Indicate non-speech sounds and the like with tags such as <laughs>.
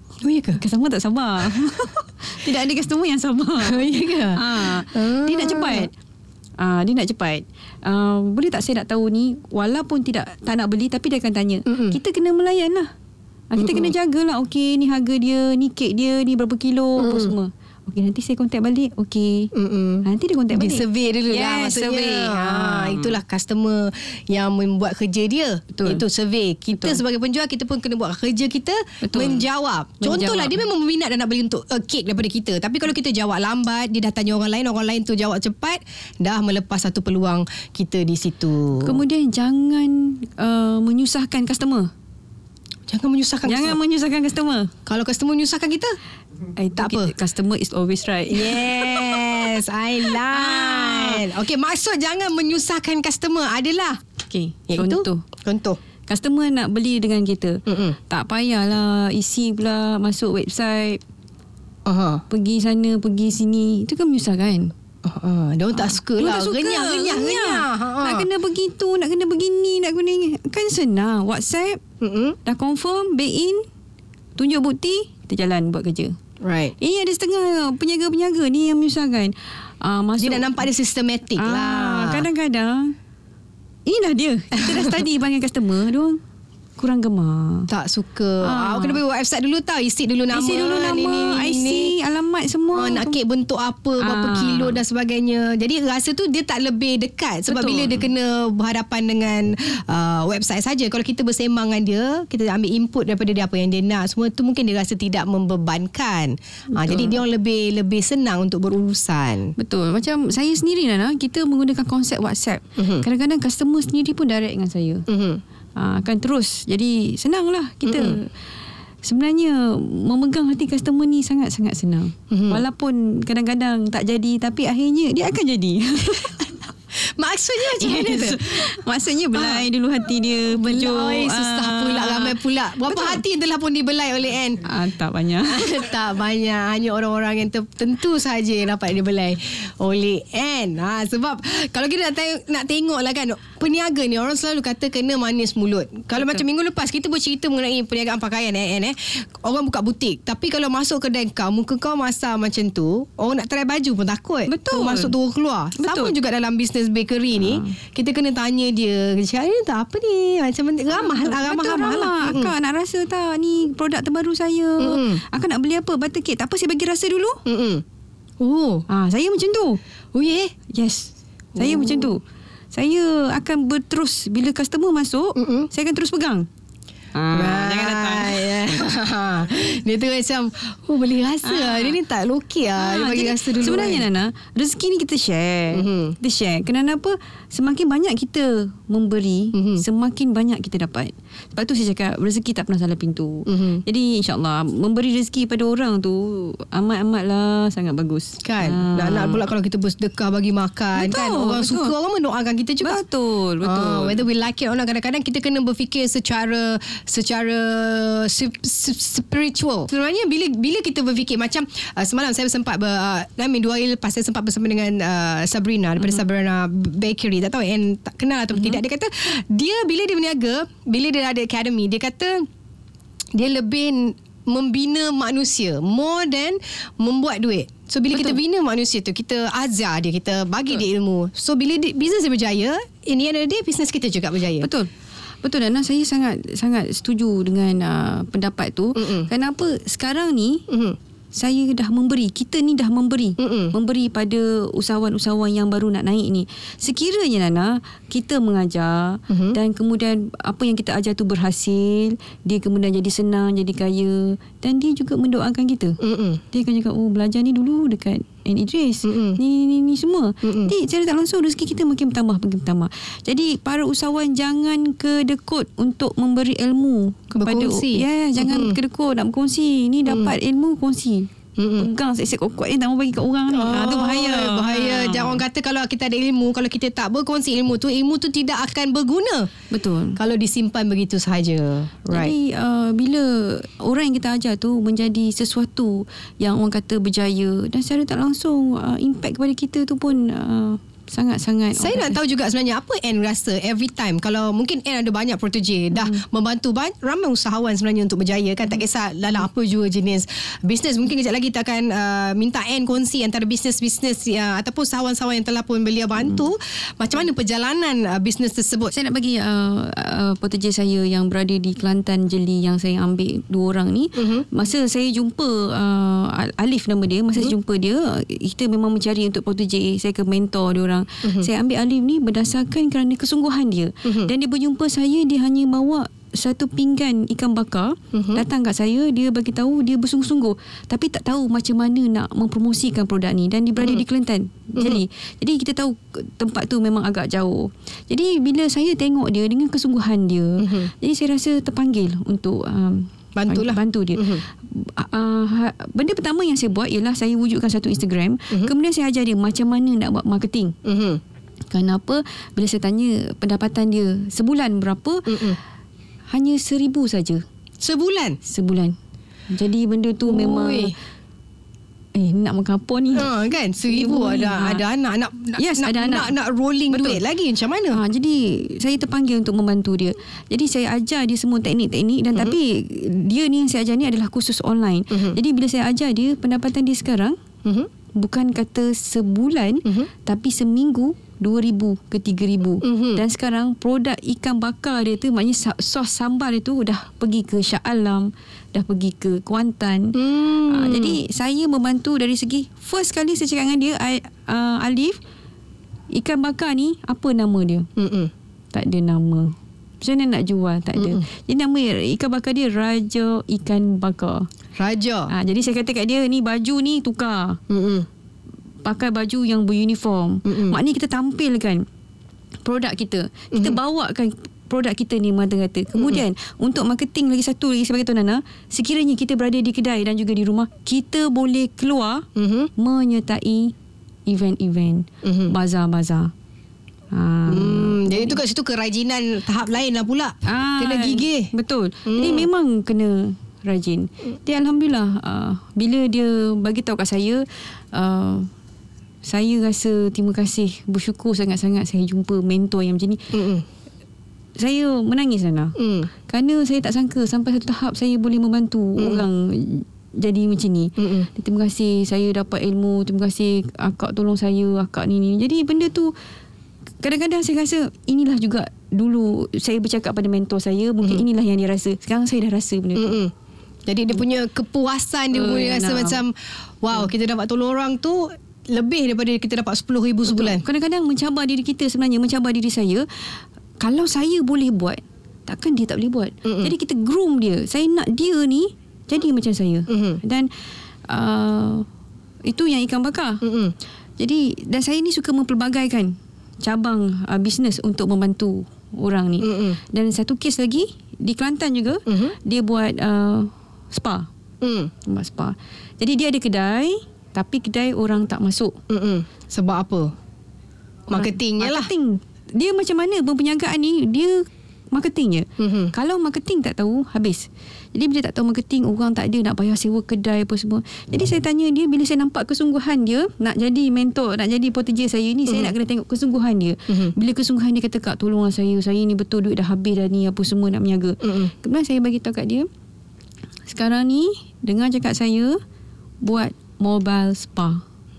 Oh ya ke? Customer tak sabar. <laughs> Tidak ada customer yang sabar. Oh ya ke? ha, dia nak cepat. Ah, dia nak cepat. Uh, boleh tak saya nak tahu ni walaupun tidak tak nak beli tapi dia akan tanya. Mm-mm. Kita kena melayan lah. Ah, kita kena jagalah okey ni harga dia, ni kek dia, ni berapa kilo apa semua. Okey nanti saya contact balik. Okey. Mm-mm. Nanti dia Dia balik. survey dulu yes, lah maksudnya. survey. Ha, itulah customer yang membuat kerja dia. Betul. Itu survey. Kita Betul. sebagai penjual kita pun kena buat kerja kita Betul. menjawab. Contohlah Menjawab. dia memang berminat dan nak beli untuk uh, kek daripada kita. Tapi kalau kita jawab lambat, dia dah tanya orang lain, orang lain tu jawab cepat, dah melepas satu peluang kita di situ. Kemudian jangan uh, menyusahkan customer. Jangan menyusahkan Jangan customer. menyusahkan customer. Kalau customer menyusahkan kita, Eh, Tak kita- apa. Customer is always right. Yes, <laughs> I like. Okay, maksud jangan menyusahkan customer adalah Okey, iaitu contoh. contoh. Customer nak beli dengan kita. Mm-mm. Tak payahlah isi pula masuk website, Aha. pergi sana, pergi sini. Itu kan menyusahkan. Uh, dia orang tak suka lah. Orang tak suka. Renyah, renyah, renyah. Ha, ha. Nak kena begitu, nak kena begini, nak kena ini. Kan senang. WhatsApp, Mm-mm. dah confirm, back in, tunjuk bukti, kita jalan buat kerja. Right. Ini ada setengah penyaga-penyaga ni yang menyusahkan. Ah, masuk, Dia dah nampak dia sistematik ah, lah. Kadang-kadang, inilah dia. Kita dah study <laughs> panggil customer, dia orang kurang gemar. tak suka. Ah. Ah. Kena pergi website dulu tau. Isi dulu nama. Isi dulu nama, ni, ni, ni, IC, ni. Alamat semua. Oh, nak kek bentuk apa, berapa Ah. kilo dan sebagainya. Jadi rasa tu dia tak lebih dekat sebab Betul. bila dia kena berhadapan dengan uh, website saja. Kalau kita bersembang dengan dia, kita ambil input daripada dia apa yang dia nak. Semua tu mungkin dia rasa tidak membebankan. Ha, jadi dia orang lebih lebih senang untuk berurusan. Betul. Macam saya sendiri Nana, kita menggunakan konsep WhatsApp. Mhm. Kadang-kadang customer sendiri pun direct dengan saya. Mhm. Ha, akan terus. Jadi senanglah kita. Sebenarnya memegang hati customer ni sangat-sangat senang. Mhm. Walaupun kadang-kadang tak jadi tapi akhirnya dia akan jadi. <laughs> Maksudnya macam mana tu? <laughs> Maksudnya belai dulu hati dia. Belai susah Ah. pula ramai pula. Berapa Betul. hati yang telah pun dibelai oleh Anne? Ah, tak banyak. <laughs> tak banyak hanya orang-orang yang tertentu saja yang dapat dibelai oleh Anne ha, sebab kalau kita nak, tengok, nak tengok lah kan peniaga ni orang selalu kata kena manis mulut kalau macam minggu lepas kita bercerita mengenai perniagaan pakaian eh, Anne eh orang buka butik tapi kalau masuk kedai kau muka kau masam macam tu orang nak try baju pun takut Betul. Orang masuk turun keluar sama Betul. juga dalam bisnes bakery ni kita kena tanya dia ni tak apa ni macam ramah lah ramah Betul ramah lah ramah. Akak nak rasa tak ni produk terbaru saya. Mm-mm. Akak nak beli apa? Butter cake. Tak apa saya bagi rasa dulu. Mm-mm. oh Ah, saya macam tu. oh yeah Yes. Saya Oh. macam tu. Saya akan berterus bila customer masuk, Mm-mm. saya akan terus pegang. Ah, jangan datang. <laughs> Dia tu macam Oh boleh rasa ah. Dia ni tak lokey lah Dia Ah, bagi jadi rasa dulu Sebenarnya kan. Nana Rezeki ni kita share Mhm. Kita share Kenapa Semakin banyak kita Memberi Mhm. Semakin banyak kita dapat Sebab tu saya cakap Rezeki tak pernah salah pintu Mhm. Jadi insyaAllah Memberi rezeki pada orang tu Amat-amat lah Sangat bagus Kan Ah. Nak-nak pula kalau kita bersedekah bagi makan Betul, kan Orang betul. suka Orang mendoakan kita juga Betul Betul Ah, whether we like it or not kadang-kadang kita kena berfikir secara secara sp- sp- spiritual. Sebenarnya bila bila kita berfikir macam uh, semalam saya sempat ber, uh, I mean dua hari lepas saya sempat bersama dengan uh, Sabrina daripada Mhm. Sabrina Bakery. Tak tahu and tak kenal atau tidak. Dia kata dia bila dia berniaga, bila dia ada academy, dia kata dia lebih membina manusia more than membuat duit. So bila Betul. kita bina manusia tu kita ajar dia, kita bagi Betul. dia ilmu. So bila di, bisnes dia berjaya, in the end of the day bisnes kita juga berjaya. Betul. Betul Nana, saya sangat sangat setuju dengan uh, pendapat tu. Mm-mm. Kenapa sekarang ni Mhm. Saya dah memberi, kita ni dah memberi. Mm-mm. Memberi pada usahawan-usahawan yang baru nak naik ni. Sekiranya Nana, kita mengajar Mhm. dan kemudian apa yang kita ajar tu berhasil, dia kemudian jadi senang, jadi kaya dan dia juga mendoakan kita. Mm-mm. Dia akan cakap, oh belajar ni dulu dekat N. Idris. Mm-mm. Ni, ni, ni, semua. Jadi secara tak langsung rezeki kita makin bertambah, makin bertambah. Jadi para usahawan jangan kedekut untuk memberi ilmu kepada Berkongsi. Ya, yeah, jangan Mm-mm. kedekut nak berkongsi. Ni dapat ilmu kongsi. Mm-mm. Pegang set-set kuat-kuat ni tak mau bagi kat orang ni. Ah, tu bahaya. Bahaya. Ah. Jangan orang kata kalau kita ada ilmu, kalau kita tak berkongsi ilmu tu, ilmu tu tidak akan berguna. Betul. Kalau disimpan begitu sahaja. Right. Jadi uh, bila orang yang kita ajar tu menjadi sesuatu yang orang kata berjaya dan secara tak langsung uh, impact kepada kita tu pun uh, sangat-sangat. Saya nak tahu juga sebenarnya apa Anne rasa every time? Kalau mungkin Anne ada banyak protege dah Hmm. membantu banyak, ramai usahawan sebenarnya untuk berjaya kan? Tak kisah dalam apa jua jenis bisnes mungkin kejap lagi kita akan uh, minta Anne kongsi antara bisnes-bisnes uh, ataupun usahawan-usahawan yang telah pun belia bantu. Macam mana perjalanan uh, bisnes tersebut? Saya nak bagi uh, uh, protege saya yang berada di Kelantan Jeli yang saya ambil dua orang ni. Uh-huh. masa saya jumpa uh, Alif nama dia masa uh-huh. saya jumpa dia kita memang mencari untuk protege. Saya ke mentor dia orang uh-huh. saya ambil Alif ni berdasarkan kerana kesungguhan dia uh-huh. dan dia berjumpa saya dia hanya bawa satu pinggan ikan bakar uh-huh. datang kat saya dia bagi tahu dia bersungguh-sungguh tapi tak tahu macam mana nak mempromosikan produk ni dan dia berada uh-huh. di Kelantan uh-huh. jadi jadi kita tahu tempat tu memang agak jauh jadi bila saya tengok dia dengan kesungguhan dia uh-huh. jadi saya rasa terpanggil untuk um, Bantulah. bantu dia uh-huh. uh, benda pertama yang saya buat ialah saya wujudkan satu Instagram uh-huh. kemudian saya ajar dia macam mana nak buat marketing uh-huh. kenapa bila saya tanya pendapatan dia sebulan berapa uh-huh hanya seribu saja. Sebulan? Sebulan. Jadi benda tu Ui. memang Eh nak makan apa ni ha, kan Seribu ada ha. ada anak nak, yes, nak, ada nak, anak. nak, nak rolling Betul. duit lagi Macam mana ha, Jadi saya terpanggil untuk membantu dia Jadi saya ajar dia semua teknik-teknik Dan uh-huh. tapi Dia ni yang saya ajar ni adalah khusus online uh-huh. Jadi bila saya ajar dia Pendapatan dia sekarang uh-huh. Bukan kata sebulan uh-huh. Tapi seminggu 2000 ke 3000 mm-hmm. dan sekarang produk ikan bakar dia tu maknanya sos sambal dia tu dah pergi ke Shah Alam dah pergi ke Kuantan mm. uh, jadi saya membantu dari segi first kali saya cakap dengan dia I, uh, Alif ikan bakar ni apa nama dia Mm-mm. tak ada nama macam mana nak jual tak ada Mm-mm. jadi nama ikan bakar dia Raja Ikan Bakar Raja uh, jadi saya kata kat dia ni baju ni tukar Mm-mm pakai baju yang beruniform. Mm-hmm. Maknanya kita tampilkan produk kita. Kita mm-hmm. bawakan produk kita ni mata-mata. Kemudian mm-hmm. untuk marketing lagi satu lagi sebagai Tuan Nana, sekiranya kita berada di kedai dan juga di rumah, kita boleh keluar mm-hmm. menyertai event-event, mm-hmm. bazar-bazar. Ha. Hmm, jadi itu kat situ kerajinan tahap lain lah pula. Ha, kena gigih. Betul. Hmm. Jadi memang kena rajin. Jadi Alhamdulillah uh, bila dia bagi tahu kat saya uh, saya rasa terima kasih bersyukur sangat-sangat saya jumpa mentor yang macam ni mm saya menangis sana mm. kerana saya tak sangka sampai satu tahap saya boleh membantu mm. orang jadi macam ni Mm-mm. terima kasih saya dapat ilmu terima kasih akak tolong saya akak ni ni jadi benda tu kadang-kadang saya rasa inilah juga dulu saya bercakap pada mentor saya mungkin mm. inilah yang dia rasa sekarang saya dah rasa benda tu Mm-mm. jadi dia punya kepuasan dia uh, boleh rasa nah. macam wow kita dapat tolong orang tu lebih daripada kita dapat RM10,000 sebulan. Kadang-kadang mencabar diri kita sebenarnya, mencabar diri saya. Kalau saya boleh buat, takkan dia tak boleh buat. Mm-hmm. Jadi kita groom dia. Saya nak dia ni jadi macam saya. Mm-hmm. Dan uh, itu yang ikan bakar. Mm-hmm. Jadi dan saya ni suka mempelbagaikan cabang uh, bisnes untuk membantu orang ni. Mm-hmm. Dan satu kes lagi di Kelantan juga, mm-hmm. dia buat uh, spa. Mm. Buat spa. Jadi dia ada kedai tapi kedai orang tak masuk. Mm-mm. Sebab apa? Marketingnya lah. Marketing. Dia macam mana perniagaan ni? Dia marketingnya. Mm-hmm. Kalau marketing tak tahu, habis. Jadi bila tak tahu marketing, orang tak ada nak payah sewa kedai apa semua. Jadi saya tanya dia, bila saya nampak kesungguhan dia, nak jadi mentor, nak jadi protege saya ni, mm-hmm. saya nak kena tengok kesungguhan dia. Mm-hmm. Bila kesungguhan dia kata, Kak tolonglah saya, saya ni betul duit dah habis dah ni, apa semua nak menjaga. Mm-hmm. Kemudian saya bagi tahu kat dia, sekarang ni, dengar cakap saya, buat mobile spa.